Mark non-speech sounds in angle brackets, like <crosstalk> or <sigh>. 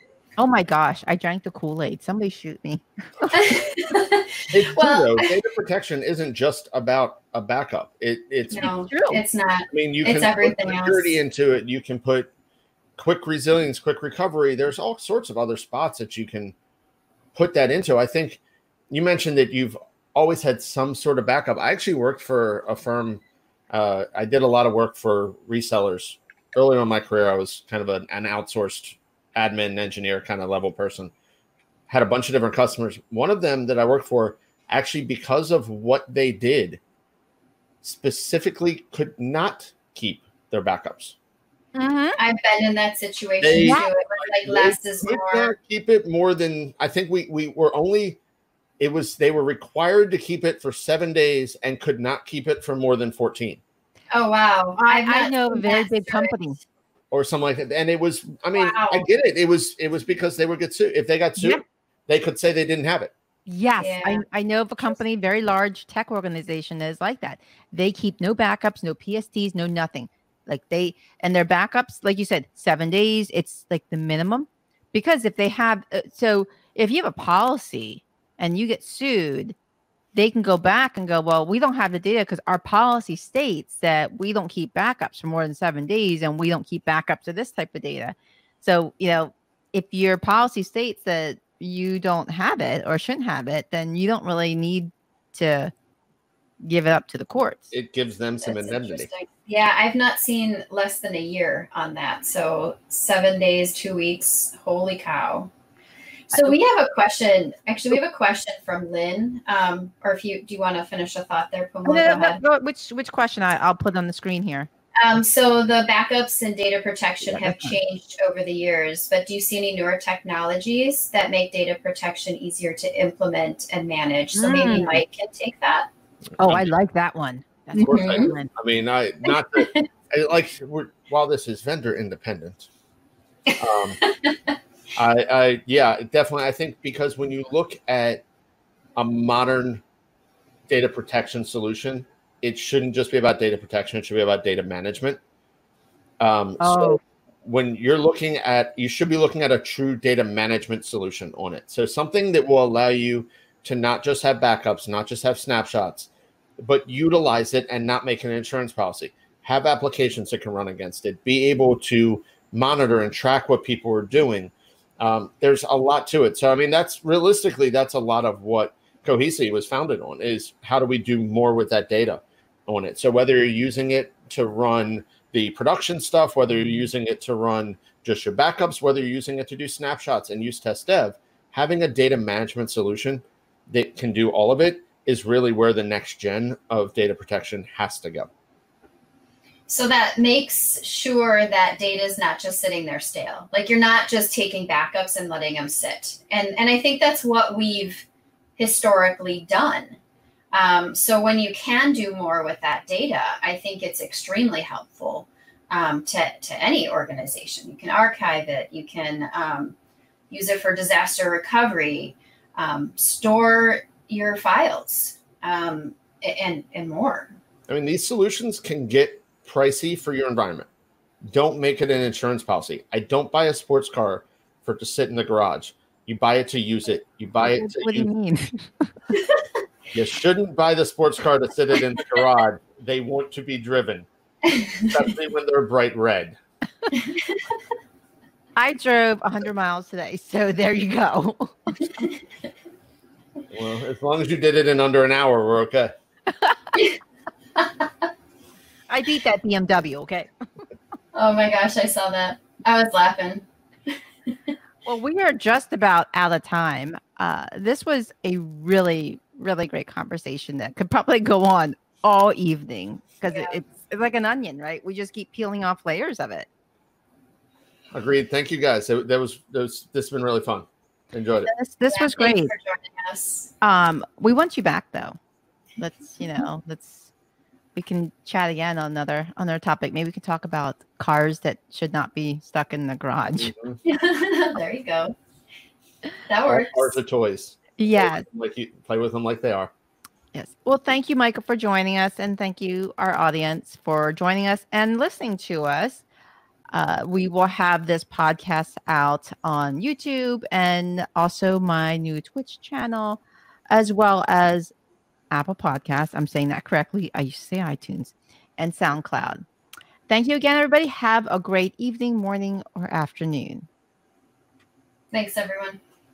Oh my gosh, I drank the Kool Aid. Somebody shoot me. <laughs> It's Well, true, though. Data protection isn't just about a backup. It, it's no, true. it's not. I mean, you It's can everything put security else. into it. You can put quick resilience, quick recovery. There's all sorts of other spots that you can put that into. I think you mentioned that you've always had some sort of backup. I actually worked for a firm. Uh, I did a lot of work for resellers early on in my career. I was kind of an, an outsourced admin engineer kind of level person. Had a bunch of different customers. One of them that I worked for actually, because of what they did, specifically could not keep their backups. Mm-hmm. I've been in that situation They- too. It was like less is more. keep it more than I think we we were only it was they were required to keep it for seven days and could not keep it for more than 14 Oh wow! I, I've I not know a very big strict. company. or something like that. And it was I mean, Wow. I get it. It was it was because they would get sued. If they got sued, Yeah. they could say they didn't have it. Yes, Yeah. I, I know of a company, very large tech organization that is like that. They keep no backups, no PSTs, no nothing. Like they and their backups, like you said, seven days. It's like the minimum because if they have, uh, so if you have a policy and you get sued, they can go back and go, well, we don't have the data because our policy states that we don't keep backups for more than seven days and we don't keep backups of this type of data. So, you know, if your policy states that you don't have it or shouldn't have it, then you don't really need to give it up to the courts. It gives them some That's indemnity. Yeah, I've not seen less than a year on that. So seven days, two weeks. Holy cow! So we have a question. Actually, we have a question from Lynn. Um, or if you do, you want to finish a thought there, Phoummala? Oh, no, no, ahead. no, which which question I, I'll put on the screen here. Um, so the backups and data protection Yeah, have that's fine. changed over the years, but do you see any newer technologies that make data protection easier to implement and manage? So maybe Mm. Mike can take that. Oh, I like that one. That's Of course I Mhm. do. I mean, I not that <laughs> I, like we're, while this is vendor independent. Um, <laughs> I, I yeah, definitely. I think because when you look at a modern data protection solution, it shouldn't just be about data protection. It should be about data management. Um, Oh, So when you're looking at, you should be looking at a true data management solution on it. So something that will allow you to not just have backups, not just have snapshots, but utilize it and not make an insurance policy. Have applications that can run against it. Be able to monitor and track what people are doing. Um, there's a lot to it. So I mean, that's realistically, that's a lot of what Cohesity was founded on. Is how do we do more with that data on it? So whether you're using it to run the production stuff, whether you're using it to run just your backups, whether you're using it to do snapshots and use test dev, having a data management solution that can do all of it is really where the next gen of data protection has to go. So that makes sure that data is not just sitting there stale. Like you're not just taking backups and letting them sit. And and I think that's what we've historically done. Um, so when you can do more with that data, I think it's extremely helpful um, to to any organization. You can archive it. You can um, use it for disaster recovery. Um, store your files um, and and more. I mean, these solutions can get pricey for your environment. Don't make it an insurance policy. I don't buy a sports car for it to sit in the garage. You buy it to use it. You buy it what, to what do you mean? <laughs> You shouldn't buy the sports car to sit it in the garage. They want to be driven. especially when they're bright red. I drove 100 miles today, so there you go. Well, as long as you did it in under an hour, we're okay. <laughs> I beat that BMW, okay? <laughs> oh my gosh, I saw that. I was laughing. <laughs> Well, we are just about out of time. Uh, this was a really, really great conversation that could probably go on all evening because Yeah. it, it's, it's like an onion, right? We just keep peeling off layers of it. Agreed. Thank you guys. That, that was that was this has been really fun. Enjoyed it. This, this Yeah, was great. for joining us. Um, we want you back though. Let's, you know, let's we can chat again on another on another topic. Maybe we can talk about cars that should not be stuck in the garage. Mhm. <laughs> there you go. That All works. Cars are toys. Yeah, Like you play with them like they are. Yes. Well, thank you, Michael, for joining us, and thank you, our audience, for joining us and listening to us. Uh, we will have this podcast out on YouTube and also my new Twitch channel, as well as Apple Podcasts. I'm saying that correctly. I used to say iTunes and SoundCloud. Thank you again, everybody. Have a great evening, morning, or afternoon. Thanks, everyone.